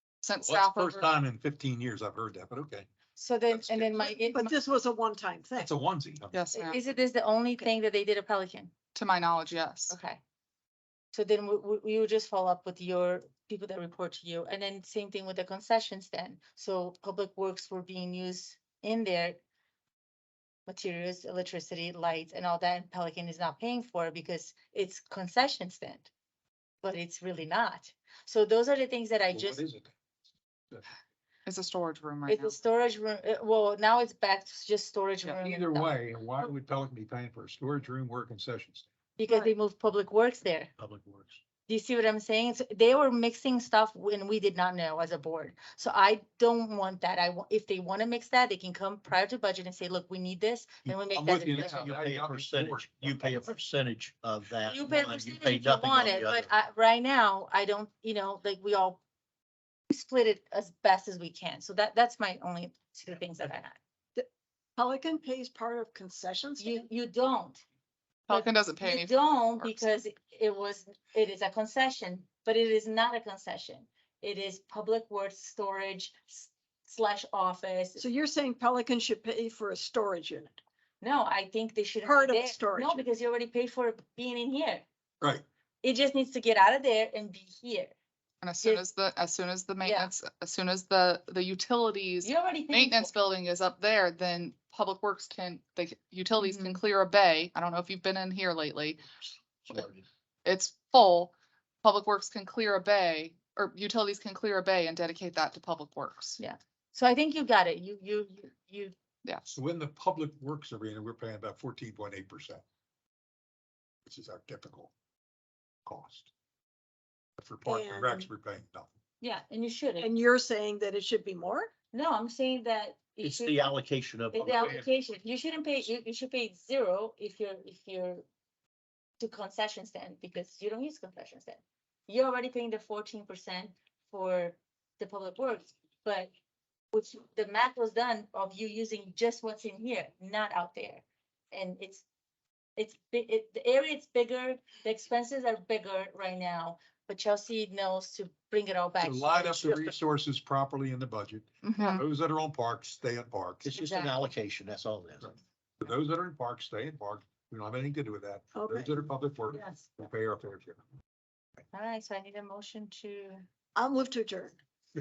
since Well, staff. that's the first over- time in fifteen years I've heard that, but okay, So then, That's and then my, it- But this was a one-time thing. that's a onesie. Yes, my- ma'am. is it this the only thing that they did at Pelican? To my knowledge, yes. Okay. So then we, we, we would just follow up with your people that report to you, and then same thing with the concessions then. So public works were being used in their materials, electricity, lights, and all that, and Pelican is not paying for it because it's concession stand. But it's really not. So those are the things that I Well, what just. is it? It's a storage room right It's now. a storage room, uh, well, now it's back to just storage room. Yeah, and Either stuff, way, why would Pelican be paying for a storage room where concessions? Because they moved public works there. Public Works. Do you see what I'm saying? So they were mixing stuff when we did not know as a board. So I don't want that. I, wa- if they want to mix that, they can come prior to budget and say, look, we need this, then we make I'm that. with you. adjustment. Yeah. You pay a percentage, you pay a percentage of that. You pay a one, percentage pay if you nothing on want the it, but other. I, right now, I don't, you know, like we all we split it as best as we can. So that, that's my only two things that I had. Pelican pays part of concessions. You, you don't. but Pelican doesn't pay You any. don't parks. because it- it was, it is a concession, but it is not a concession. It is public works storage s- slash office. So you're saying Pelican should pay for a storage unit? No, I think they should. Part of storage. No, because you already paid for it being in here. Right. It just needs to get out of there and be here. And as soon Yeah. as the, as soon as the maintenance, as soon as the, the utilities, You already. paid for maintenance it. building is up there, then public works can, the utilities can Mhm. clear a bay. I don't know if you've been in here lately. Sorry. It's full. Public works can clear a bay or utilities can clear a bay and dedicate that to public works. Yeah. So I think you got it. You, you, you- you, Yes. So in the Public Works arena, we're paying about fourteen point eight percent. Which is our typical cost. But for Park and Recs, And- we're paying nothing. yeah, and you shouldn't. And you're saying that it should be more? No, I'm saying that. it It's should- the allocation of. It's the application. You shouldn't pay, you, you should pay zero if you're, if you're to concession stand because you don't use concession stand. You're already paying the fourteen percent for the public works, but which the math was done of you using just what's in here, not out there. And it's, it's, bi- it, the area is bigger, the expenses are bigger right now, but Chelsea knows to bring it all back. So line up the resources properly in the budget. Mhm. Those that are on parks, stay at parks. It's just an Exactly. allocation, that's all it is. Those that are in parks, stay in parks. We don't have anything to do with that. Those Okay. that are public works, Yes. we pay our fair share. All right, so I need a motion to. I'll move to adjourn.